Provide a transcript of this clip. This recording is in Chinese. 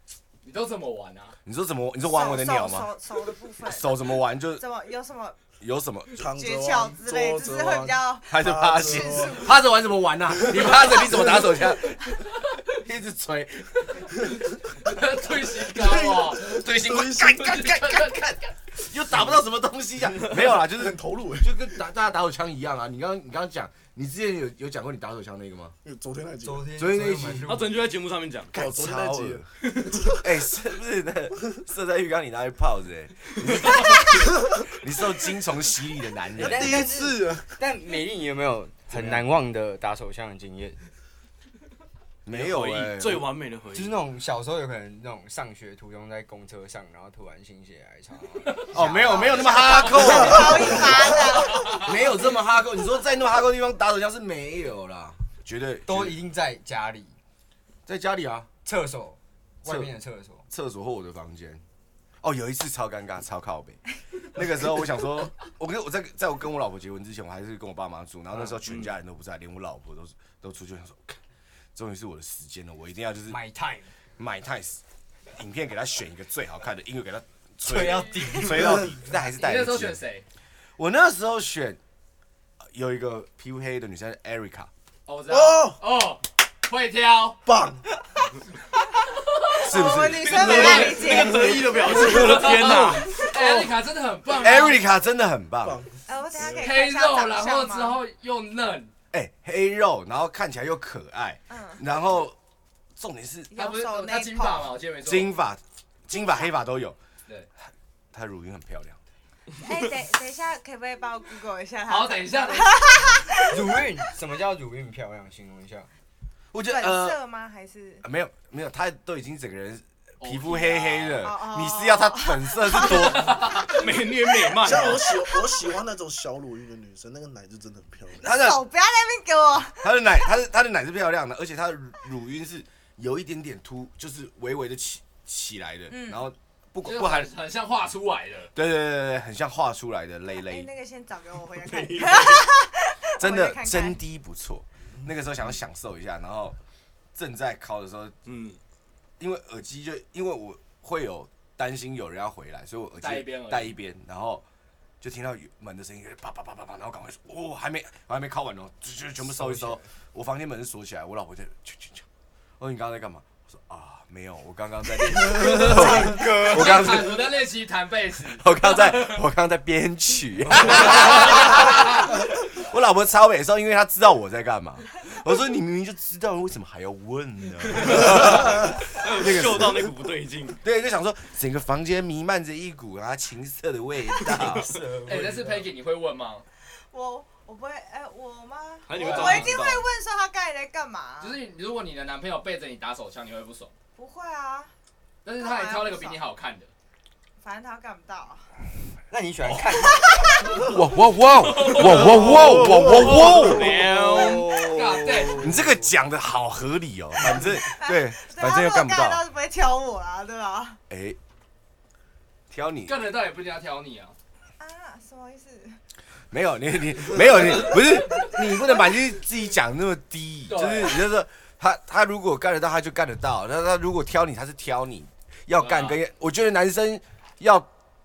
你都怎么 玩啊？你说怎么你说玩我的鸟吗？手手手的部分，手怎么玩就怎么有什么有什么，躺诀着窍玩，之类，坐就着是会比玩，较还是趴是着迅速。趴着玩怎么玩呐、啊？你趴着你怎么打手枪？ 一直捶，对心高哦，对心干干干干干，又打不到什么东 西呀、啊。没有啦，就是很投入哎。就跟打大家打手枪一样啊。你刚刚你刚刚讲，你之前有有讲过你打手枪那个吗？昨天那集，昨天昨天那一集我们录他昨天就在节目上面讲，干哦昨天那超集恶， 哎、是不是的？射在浴缸里拿来泡着、欸， 你是你受精虫洗礼的男人。但第一但是次啊但美丽，你有没有很难忘的打手枪的经验？没有回哎、忆最完美的回就是忆那。种小时候有可能那种上学途中在公车上，然后突然心血来潮，啊 哦，没有没有那么哈扣，超一麻的，没有这么哈扣。你说在那么哈扣的地方打手枪是没有啦，绝对都绝对一定在家里在家里啊，厕所厕外面的厕所，厕所或我的房间。哦，有一次超尴尬，超靠北。那个时候我想说，我跟我在在我跟我老婆结婚之前，我还是跟我爸妈住，然后那时候全家人都不在，连我老婆都都出去，我想说，看终于是我的时间了，我一定要就是 My time， 买 t i c 影片给他选一个最好看的，音乐给他吹到底，吹到底，但还是你带那得时候及选。谁？我那时候选呃有一个皮肤黑的女生 Erica，哦，我知道。哦，哦，会挑。棒，是不我哦们是女生没办法理那解。个得意的表情，我的天 哪！哎艾丽卡真的很棒啊。 ？Erica 真的很棒棒，哎，我等下可以看黑一下肉，长然后相之吗？后又嫩，哎、黑肉，然后看起来又可爱，嗯，然后重点是他不是有手他内金发泡，嘛？我记得没错。金发、金发、黑发都有。对，她乳晕很漂亮， 哎，等等一下，可不可以帮我 Google 一下他？好，等一 下，等一下乳晕，什么叫乳晕漂亮？形容一下，我觉得粉呃色吗？还是没有没有，她都已经整个人哦皮肤黑黑的哦哦，你是要她粉色是多 美虐美漫啊像我喜我喜欢那种小乳晕的女生，那个奶就真的很 漂亮。她的手不要在那边给我。她的奶，她的她的奶是漂亮的，而且她的乳乳晕是有一点点凸，就是微微的起起来的，嗯然后不就是不含很，很像画出来的。对对对对对，很像画出来的累哎，累，那个先找给我，我回家看。真我的也看看真的不错。那个时候想要享受一下，然后正在敲的时候，嗯，因为耳机就因为我会有担心有人要回来，所以我耳机戴一边而已戴一边，然后就听到有门的声音，叭叭叭叭叭，然后赶快说，哦，还没我还没敲完哦，就就全部收一收。我房间门是锁起来，我老婆就去去去，我说你刚刚在干嘛？我说啊，没有，我刚刚在练习唱歌，我刚刚在哎我在 练 习弹贝斯，我刚刚在我刚刚在编曲，我老婆超美少，因为她知道我在干嘛。我说你明明就知道，为什么还要问 呢？哎我嗅到那个不对劲，对，就想说整个房间弥漫着一股啊情色的味道。哎、但是 Peggy 你会问吗？ 我我不会，哎、我吗？啊我你会我一定会问说他刚才在干嘛就？是如果你的男朋友背着你打手枪，你会不爽，不会啊，但是他还挑了个比你好看的，反正他干不到。那你喜哦欢看？ 哇哇哇哇哇哇哇哇哇！哦哦啊 God damn 你这个讲的好合理哦，反正对，对 啊反他正又如果干不干得到到。是不会挑我啦，对吧？哎，挑你干得到也不一定要挑你啊。啊，什么意思？没有你你没有你不是你不能把你自己讲那么低，对就是你就是他他如果干得到他就干得到，那他如果挑你他是挑你要干跟我觉得男生要